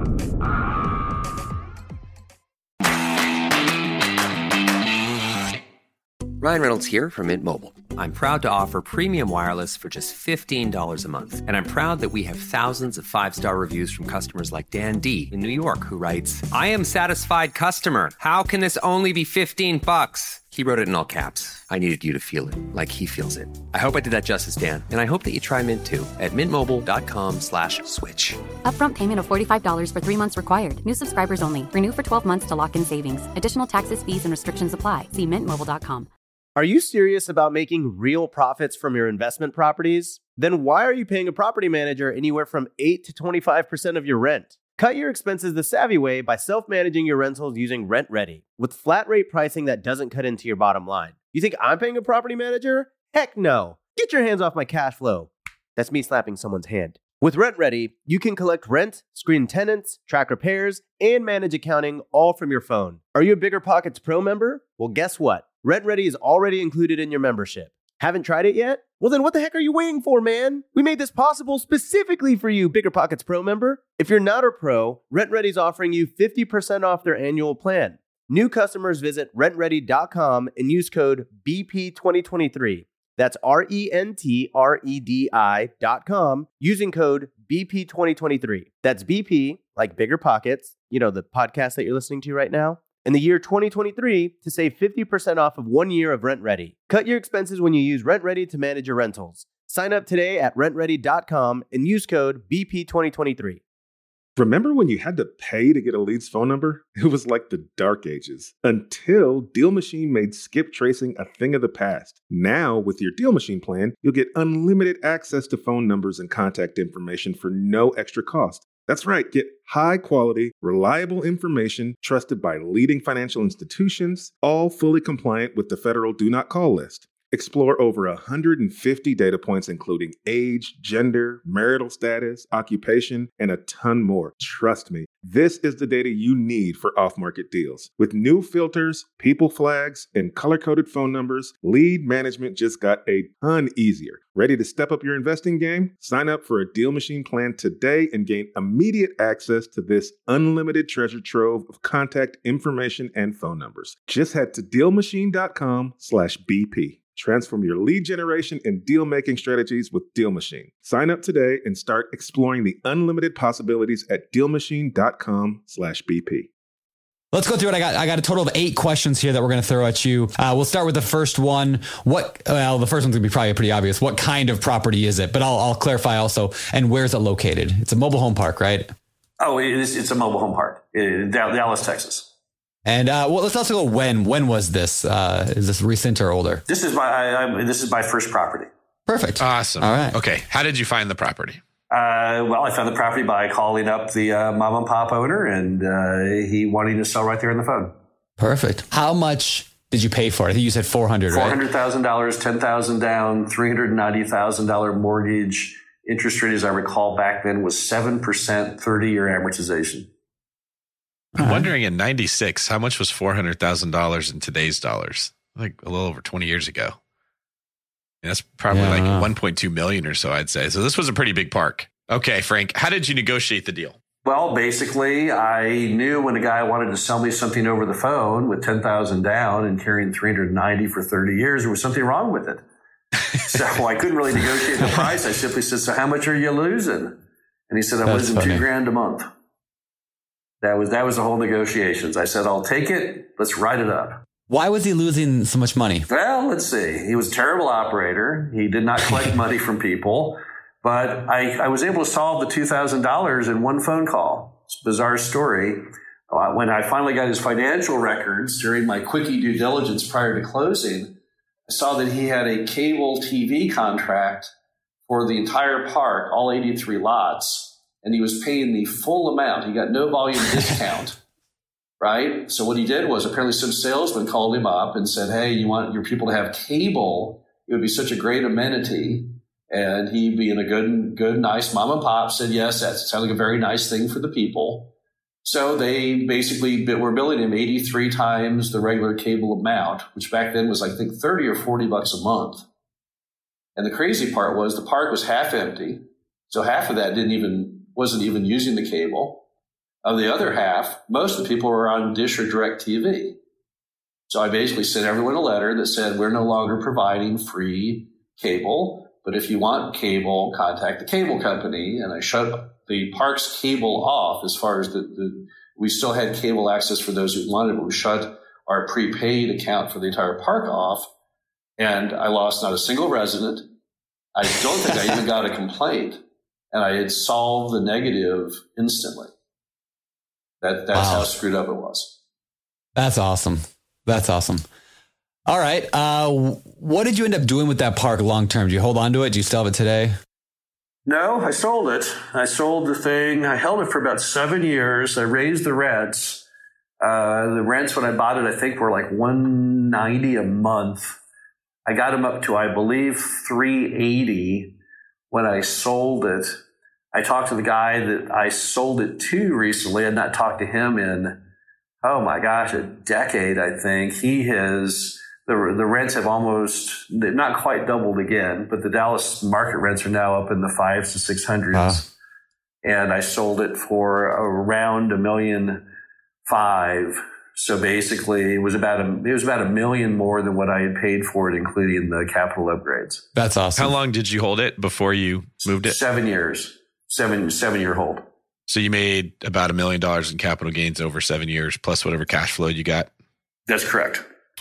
Ryan Reynolds here from Mint Mobile. I'm proud to offer premium wireless for just $15 a month. And I'm proud that we have thousands of five star reviews from customers like Dan D in New York, who writes, I am satisfied customer. How can this only be 15 bucks? He wrote it in all caps. I needed you to feel it like he feels it. I hope I did that justice, Dan. And I hope that you try Mint too at mintmobile.com slash switch. Upfront payment of $45 for three months required. New subscribers only. Renew for 12 months to lock in savings. Additional taxes, fees, and restrictions apply. See mintmobile.com. Are you serious about making real profits from your investment properties? Then why are you paying a property manager anywhere from 8 to 25% of your rent? Cut your expenses the savvy way by self managing your rentals using RentRedi with flat rate pricing that doesn't cut into your bottom line. You think I'm paying a property manager? Heck no. Get your hands off my cash flow. That's me slapping someone's hand. With RentRedi, you can collect rent, screen tenants, track repairs, and manage accounting all from your phone. Are you a Bigger Pockets Pro member? Well, guess what? RentRedi is already included in your membership. Haven't tried it yet? Well, then what the heck are you waiting for, man? We made this possible specifically for you, Bigger Pockets Pro member. If you're not a pro, RentRedi is offering you 50% off their annual plan. New customers visit rentredi.com and use code BP2023. That's R E N T R E D I.com using code BP2023. That's BP, like Bigger Pockets, you know, the podcast that you're listening to right now in the year 2023 to save 50% off of one year of RentRedi. Cut your expenses when you use RentRedi to manage your rentals. Sign up today at rentredi.com and use code BP2023. Remember when you had to pay to get a lead's phone number? It was like the dark ages until Deal Machine made skip tracing a thing of the past. Now, with your Deal Machine plan, you'll get unlimited access to phone numbers and contact information for no extra cost. That's right, get high quality, reliable information trusted by leading financial institutions, all fully compliant with the federal Do Not Call list. Explore over 150 data points, including age, gender, marital status, occupation, and a ton more. Trust me, this is the data you need for off market deals. With new filters, people flags, and color coded phone numbers, lead management just got a ton easier. Ready to step up your investing game? Sign up for a Deal Machine plan today and gain immediate access to this unlimited treasure trove of contact information and phone numbers. Just head to dealmachine.com/bp. Transform your lead generation and deal making strategies with Deal Machine. Sign up today and start exploring the unlimited possibilities at dealmachine.com/bp. Let's go through it. I got I got a total of eight questions here that we're going to throw at you. Uh, we'll start with the first one. What? Well, the first one's going to be probably pretty obvious. What kind of property is it? But I'll, I'll clarify also. And where's it located? It's a mobile home park, right? Oh, it is, it's a mobile home park in Dallas, Texas. And uh, well, let's also go when. When was this? Uh, is this recent or older? This is my I, this is my first property. Perfect. Awesome. All right. Okay. How did you find the property? Uh, well, I found the property by calling up the uh, mom and pop owner, and uh, he wanting to sell right there on the phone. Perfect. How much did you pay for it? I think you said four hundred. Four hundred thousand dollars, ten thousand down, three hundred ninety thousand dollar mortgage. Interest rate, as I recall back then, was seven percent, thirty year amortization. I'm uh-huh. wondering in '96 how much was four hundred thousand dollars in today's dollars? Like a little over 20 years ago. That's probably yeah, like 1.2 million or so, I'd say. So this was a pretty big park. Okay, Frank, how did you negotiate the deal? Well, basically, I knew when a guy wanted to sell me something over the phone with 10,000 down and carrying 390 for 30 years, there was something wrong with it. so I couldn't really negotiate the price. I simply said, "So how much are you losing?" And he said, "I'm That's losing funny. two grand a month." That was that was the whole negotiations. I said, "I'll take it. Let's write it up." Why was he losing so much money? Well, let's see. He was a terrible operator. He did not collect money from people, but I, I was able to solve the $2,000 in one phone call. It's a bizarre story. Uh, when I finally got his financial records during my quickie due diligence prior to closing, I saw that he had a cable TV contract for the entire park, all 83 lots, and he was paying the full amount. He got no volume discount right? So what he did was apparently some salesman called him up and said, Hey, you want your people to have cable? It would be such a great amenity. And he, being a good, good, nice mom and pop, said, Yes, that sounds like a very nice thing for the people. So they basically were billing him 83 times the regular cable amount, which back then was, I think, 30 or 40 bucks a month. And the crazy part was the park was half empty. So half of that didn't even, wasn't even using the cable. Of the other half, most of the people were on Dish or Direct TV. So I basically sent everyone a letter that said, we're no longer providing free cable, but if you want cable, contact the cable company. And I shut the park's cable off as far as the, the we still had cable access for those who wanted, it, but we shut our prepaid account for the entire park off. And I lost not a single resident. I don't think I even got a complaint. And I had solved the negative instantly. That that's wow. how screwed up it was. That's awesome. That's awesome. All right. Uh, what did you end up doing with that park long term? Do you hold on to it? Do you still have it today? No, I sold it. I sold the thing. I held it for about seven years. I raised the rents. Uh, the rents when I bought it, I think, were like one ninety a month. I got them up to, I believe, three eighty when I sold it. I talked to the guy that I sold it to recently. I'd not talked to him in, oh my gosh, a decade, I think. He has, the, the rents have almost, not quite doubled again, but the Dallas market rents are now up in the fives to six hundreds. Uh. And I sold it for around a million five. So basically, it was about a it was about a million more than what I had paid for it, including the capital upgrades. That's awesome. How long did you hold it before you moved it? Seven years seven seven year hold. So you made about a million dollars in capital gains over seven years, plus whatever cash flow you got. That's correct.